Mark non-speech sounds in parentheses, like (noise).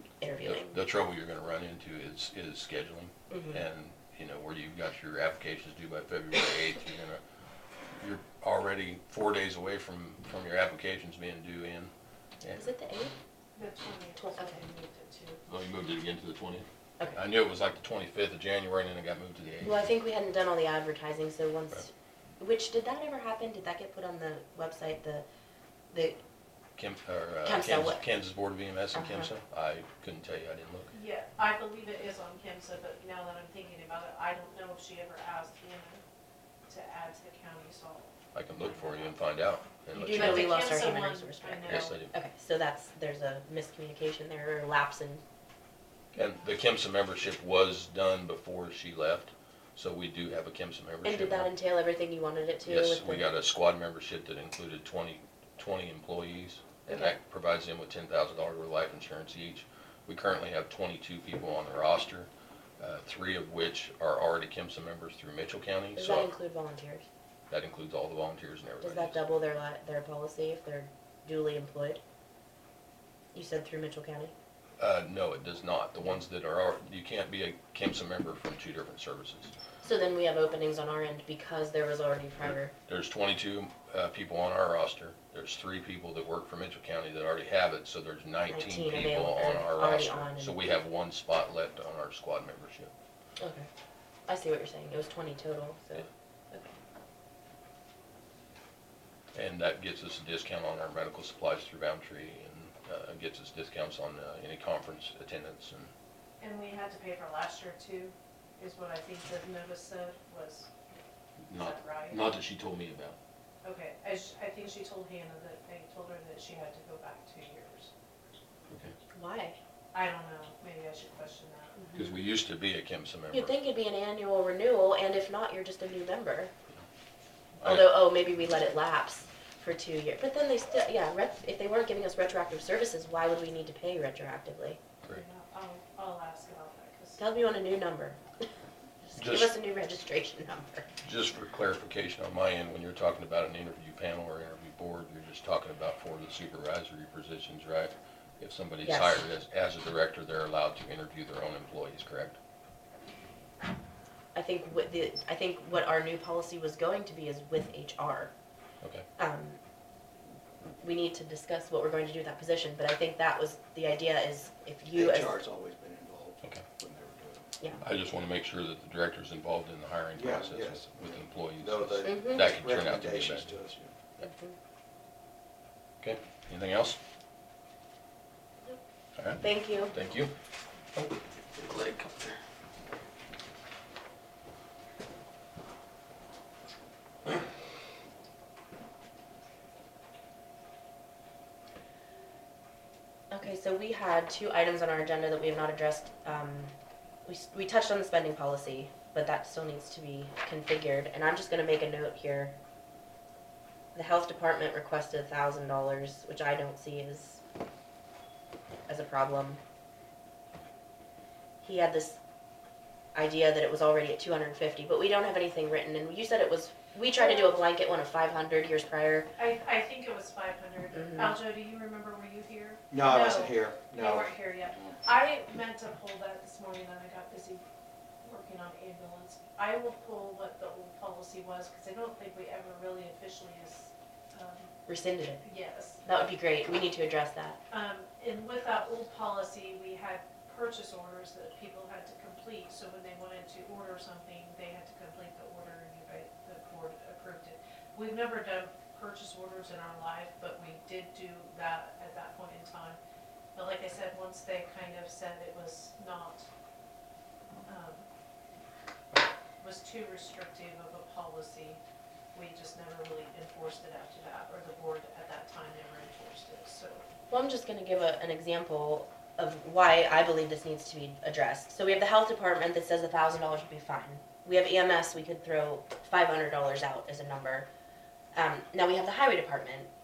interviewing. The- The trouble you're gonna run into is, is scheduling. Mhm. And, you know, where you've got your applications due by February eighth, you're gonna, you're already four days away from, from your applications being due in. And- Is it the eighth? The twentieth, Twen- okay. Oh, you moved it again to the twentieth? Okay. I knew it was like the twenty-fifth of January and then it got moved to the eighth. Well, I think we hadn't done all the advertising, so once, which, did that ever happen? Did that get put on the website, the, the, Kim, or, uh, Kemsa, Kansas, what- Kansas Board of EMS and Uh-huh. Kimsa, I couldn't tell you, I didn't look. Yeah, I believe it is on Kimsa, but now that I'm thinking about it, I don't know if she ever asked Hannah to add to the county salt. I can look for you and find out and you let do you know But know. we the lost our Kemsa human one, resource I director? know. Yes, I do. Okay, so that's, there's a miscommunication there, or lapse in, And the Kimsa membership was done before she left, so we do have a Kimsa membership. and did now. that entail everything you wanted it to? Yes, with we the- got a squad membership that included 20 20 employees, and Okay. that provides them with ten thousand dollars worth of life insurance each. We currently have twenty-two people on the roster, uh, three of which are already KIMSA members through Mitchell County, Does that so include volunteers? that includes all the volunteers and Does everybody. that double their li, their policy if they're duly employed? You said through Mitchell County? Uh, no, it does not. The ones that are, al- you can't be a KIMSA member from two different services. So then we have openings on our end because there was already prior, There's twenty-two, uh, people on our roster. There's three people that work for Mitchell County that already have it, so there's 19 nineteen people available, on or our already roster. on So and- we have one spot left on our squad membership. okay. I see what you're saying, it was twenty total, so, Yeah. okay. And that gets us a discount on our medical supplies through Boundtree and, uh, gets us discounts on, uh, any conference attendance and, And we had to pay for last year too, is what I think the notice said was, is not, that right? not that she told me about. Okay, I, sh- I think she told Hannah that, they told her that she had to go back two years. Why? I don't know, maybe I should question that. Cause we used to be a KIMSA member. You'd think it'd be an annual renewal, and if not, you're just a new member. I- Although, oh, maybe we let it lapse for two years, but then they still, yeah, ret- if they weren't giving us retroactive services, why would we need to pay retroactively? Right. I'll, I'll ask about that, cause. Tell me on a new number. (laughs) Just give Just- us a new registration number. Just for clarification on my end, when you're talking about an interview panel or interview board, you're just talking about for the supervisory positions, right? If somebody's Yes. hired as, as a director, they're allowed to interview their own employees, correct? I think what the, I think what our new policy was going to be is with HR. Okay. Um, we need to discuss what we're going to do with that position, but I think that was, the idea is if you as. HR's always been involved Okay. when they were doing I just wanna make sure that the director's involved in the hiring Yeah, process yes. with- with employees. it. Though the Mhm. That could turn out to be recommendations bad. to us, yeah. Mhm. Okay, anything else? All right, Thank you. thank you. Okay, so we had two items on our agenda that we have not addressed. Um, we, s- we touched on the spending policy, but that still needs to be configured, and I'm just gonna make a note here. The health department requested thousand dollars, which I don't see as, as a problem. He had this idea that it was already at two hundred and fifty, but we don't have anything written, and you said it was, we tried to do a blanket one of five hundred years prior. I, I think it was five hundred. Mhm. Aljo, do you remember, were you here? No, I No. wasn't here, You no. weren't here yet. No. I meant to pull that this morning and I got busy working on ambulance. I will pull what the old policy was, cause I don't think we ever really officially is, um, Rescinded it. yes. That would be great. We need to address that. Um, and with that old policy, we had purchase orders that people had to complete, so when they wanted to order something, they had to complete the order and you guys, the board approved it. We've never done purchase orders in our life, but we did do that at that point in time. But like I said, once they kind of said it was not, um, was too restrictive of a policy, we just never really enforced it after that, or the board at that time never enforced it, so. Well, I'm just gonna give a, an example of why I believe this needs to be addressed. So we have the health department that says a thousand dollars would be fine. We have EMS, we could throw five hundred dollars out as a number. Um, now we have the highway department,